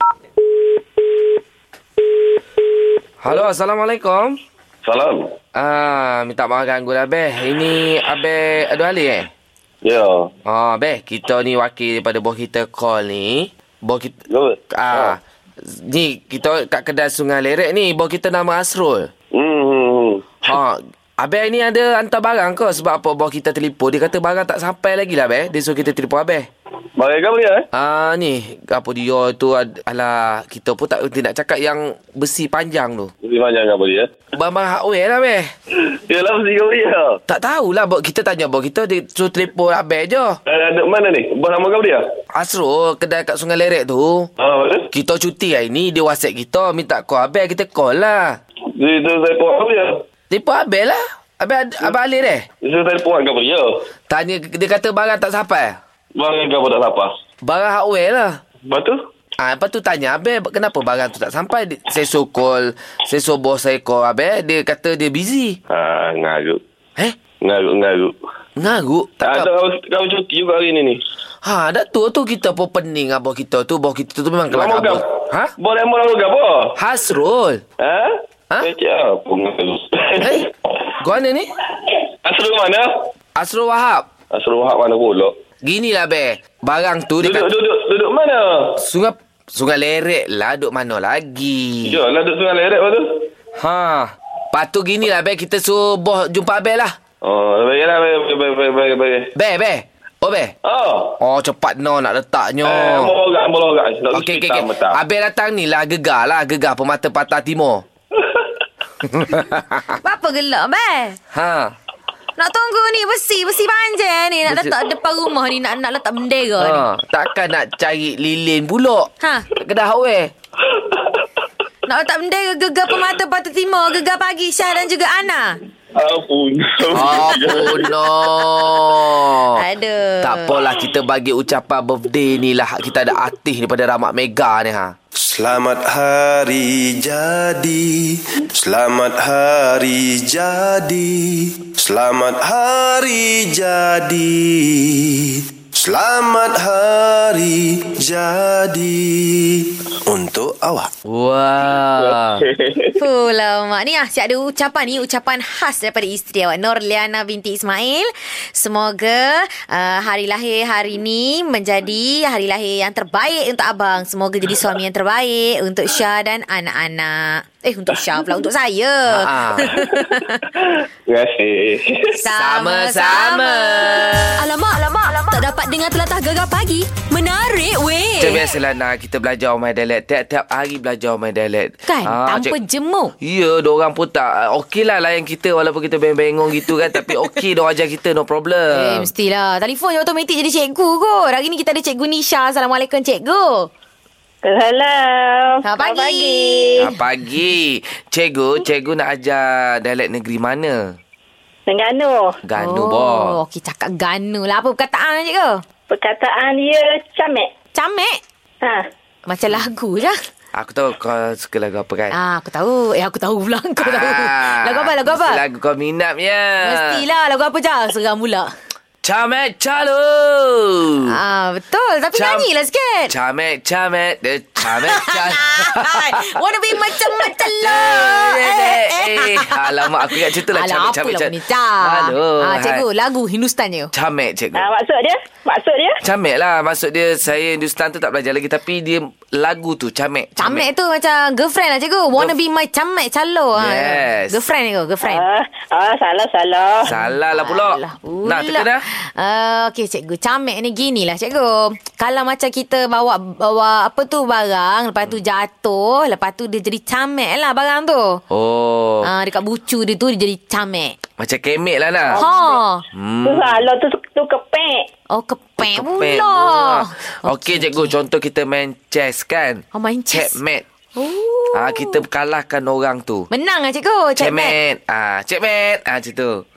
Halo, Assalamualaikum. Salam. Ah, minta maaf ganggu lah, Beh. Ini Abeh Abdul Halim eh? Ya. Ah, Beh, kita ni wakil daripada bos kita call ni. Bos kita... Gawat. Ah, ni kita kat kedai Sungai Lerek ni bos kita nama Asrul. Hmm. Ha, abang ni ada hantar barang ke sebab apa bos kita telefon dia kata barang tak sampai lagi lah beh. Dia suruh kita telefon abang. Bagai kamu dia eh? Ah ni apa dia tu ad- alah kita pun tak kita nak cakap yang besi panjang tu. Mesti panjang kamu dia. Barang-barang hardware lah beh. Yalah Ya, mesti kamu dia. Tak tahulah bos kita tanya bos kita dia suruh telefon abang je. Eh, ada mana ni? Bos nama kamu dia? Asrul kedai kat Sungai Lerek tu. Ha, mana? Kita cuti hari ni dia WhatsApp kita minta call abang kita call lah. Dia tu telefon kamu dia. Telefon abang lah. Abang abang Alif deh. Dia telefon kamu dia. Tanya dia kata barang tak sampai. Bagai kamu tak apa. Barang hardware lah. Lepas tu? Ah, ha, lepas tu tanya Abel kenapa barang tu tak sampai. Dia- Saya suruh call, saya suruh bos saya call Abel, dia kata dia busy. Ha, ngaruk. Eh? Ngaruk, ngaruk. Ngaruk Tak, tak, tak kamu, kamu cuti juga hari ni ni. Ha, dah tu tu kita pun pening abah kita tu, bos kita tu memang kelakar. Kamu abah. gam. Ha? Boleh mau kamu gam apa? Hasrul. Ha? Ha? Kecil apa ngaruk? Eh? Gua mana ni? Asrul mana? Asrul Wahab. Asrul Wahab mana pula? Ginilah Abel, barang tu dia kat Duduk, duduk, duduk mana? sungai Sungai lerek lah Duk mana lagi Jom lah duduk sungai lerek lepas tu. Ha Lepas tu gini lah Abel Kita suruh bos jumpa Abel lah Oh, baiklah, baik, baik, baik, baik, baik, baik. Abel Abel Oh Abel Oh. Oh cepat no nak letaknya. Eh, bologak, bologak. Nak Okey okey okey. Betah. Abel datang ni lah gegar lah gegar pemata patah timur. Apa gelak, Beh? ha. Nak tunggu ni besi, besi panjang ni. Nak Besi- letak depan rumah ni, nak nak letak bendera ni. ha. Takkan nak cari lilin pula. Ha. Kedah aweh. Nak letak bendera gegar pemata patah timur, gegar pagi Syah dan juga Ana. Ampun. Oh no. Aduh. Tak apalah kita bagi ucapan birthday ni lah kita ada artis daripada Ramak Mega ni ha. Selamat hari jadi Selamat hari jadi Selamat hari jadi Selamat hari jadi Untuk awak Wah. Fulah mak ni ah siap ada ucapan ni ucapan khas daripada isteri awak Norliana binti Ismail. Semoga uh, hari lahir hari ni menjadi hari lahir yang terbaik untuk abang. Semoga jadi suami yang terbaik untuk Syah dan anak-anak. Eh untuk Syah pula untuk saya. Ha. Terima kasih. Sama-sama. Alamak, alamak, alamak. Tak dapat dengar telatah gegar pagi. Menarik weh. Macam biasalah nak kita belajar orang main dialek. Tiap-tiap hari belajar orang main dialek. Kan tanpa Ah, cik- jemuk. Ya, orang pun tak okey lah layan kita walaupun kita bengong-bengong gitu kan. Tapi okey dia ajar kita, Eh, no problem. mestilah. Telefon je automatik jadi cikgu kot. Hari ni kita ada cikgu Nisha. Assalamualaikum cikgu. Hello. Selamat pagi. Ah, pagi. Cikgu, cikgu nak ajar dialek negeri mana? Tengganu. Ganu oh. boh. Okey, cakap ganu lah. Apa perkataan cikgu? Perkataan dia camek. Camek. Ha. Macam lagu je. Aku tahu kau suka lagu apa kan? Ah, aku tahu. Eh, aku tahu pula. Kau tahu. Ah, lagu apa? Lagu apa? mesti Lagu kau minat ya. Mestilah. Lagu apa je? Seram pula. Camek calo. Ah, betul. Tapi Hmm. Cam- eh, nyanyilah sikit. Camek camek de camek Hai, calo. Wanna be macam-macam lah. Eh, eh, eh. Alamak aku ingat cerita lah Alah, apa Camek, lah camek, ni? camek. Cam. Aduh, Ah, hai. cikgu, lagu Hindustan je. Camek cikgu Ha, maksud dia? Maksud dia? Camek lah Maksud dia Saya Hindustan tu tak belajar lagi Tapi dia Lagu tu Camek Camek tu macam girlfriend lah cikgu. Wanna be my camek calo. Ah, Yes. Girlfriend cikgu, girlfriend. Ah, ah salah salah. Salah lah pula Alah, Ah, Nah teka dah Uh, Okey cikgu, camek ni gini lah cikgu. Kalau macam kita bawa bawa apa tu barang barang. Lepas tu jatuh. Lepas tu dia jadi camek lah barang tu. Oh. Ah, dekat bucu dia tu dia jadi camek. Macam kemek lah lah. Ha. Hmm. Tu salah tu, tu kepek. Oh kepek Kepek pula. pula. Okey cikgu, contoh kita main chess kan? Oh, main chess. Checkmate. Oh. Ah kita kalahkan orang tu. Menang lah cikgu. Checkmate. Checkmate. Ah, checkmate. Ah, macam tu.